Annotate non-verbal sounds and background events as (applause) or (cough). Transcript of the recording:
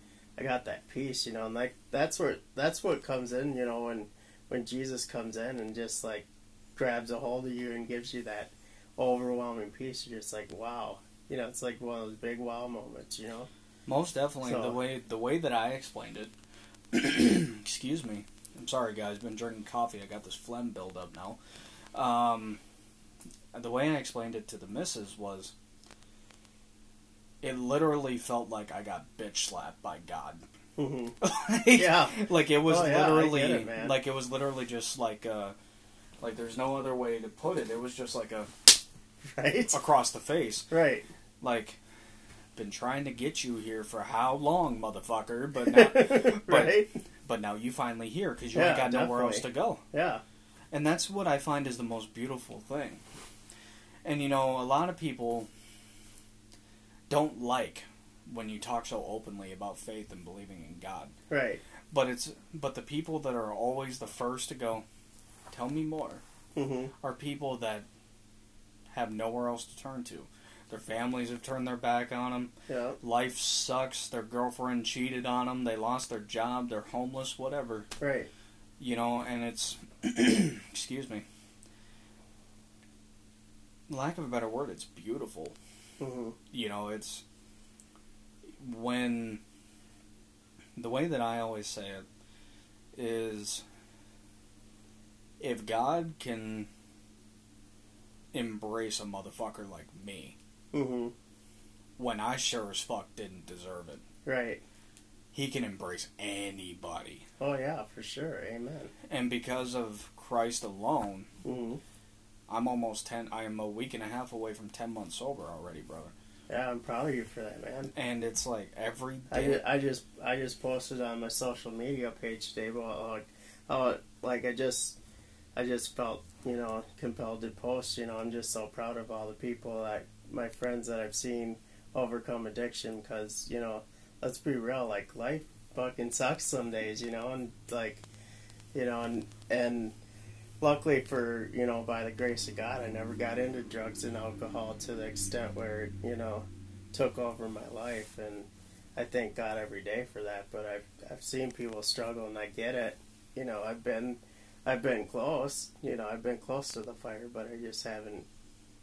I got that peace, you know, and like that's where that's what comes in, you know, when when Jesus comes in and just like grabs a hold of you and gives you that overwhelming peace, you're just like, wow, you know, it's like one of those big wow moments, you know. Most definitely, So- the way the way that I explained it. (clears throat) excuse me. I'm sorry, guys. Been drinking coffee. I got this phlegm buildup now. Um, the way I explained it to the missus was, it literally felt like I got bitch slapped by God. hmm (laughs) like, Yeah. like it was Oh, yeah, literally it, like it was literally just like uh like there's no other way to put it. It was just like a (laughs) Right. across the face. Right. Like been trying to get you here for how long, motherfucker? But now, (laughs) right. but now you finally here because you Yeah, ain't got nowhere else to go. Yeah. And that's what I find is the most beautiful thing. And you know, a lot of people don't like when you talk so openly about faith and believing in God. Right. But it's but the people that are always the first to go, tell me more, hmm are people that have nowhere else to turn to. Their families have turned their back on them. Yeah. Life sucks. Their girlfriend cheated on them. They lost their job. They're homeless. Whatever Right. you know, and it's (clears throat) excuse me. Lack of a better word, it's beautiful. hmm You know, it's when the way that I always say it is if God can embrace a motherfucker like me hmm when I sure as fuck didn't deserve it, Right. he can embrace anybody. Oh yeah, for sure. Amen. And because of Christ alone, hmm I'm almost ten. I am a week and a half away from ten months sober already, brother. Yeah, I'm proud of you for that, man. And it's like every day. I just, I just I just posted on my social media page today about like how like I just I just felt you know compelled to post. You know, I'm just so proud of all the people that my friends that I've seen overcome addiction because you know let's be real like life fucking sucks some days you know and like you know and and luckily for you know by the grace of god i never got into drugs and alcohol to the extent where you know took over my life and i thank god every day for that but i've i've seen people struggle and i get it. You know i've been i've been close you know i've been close to the fire but i just haven't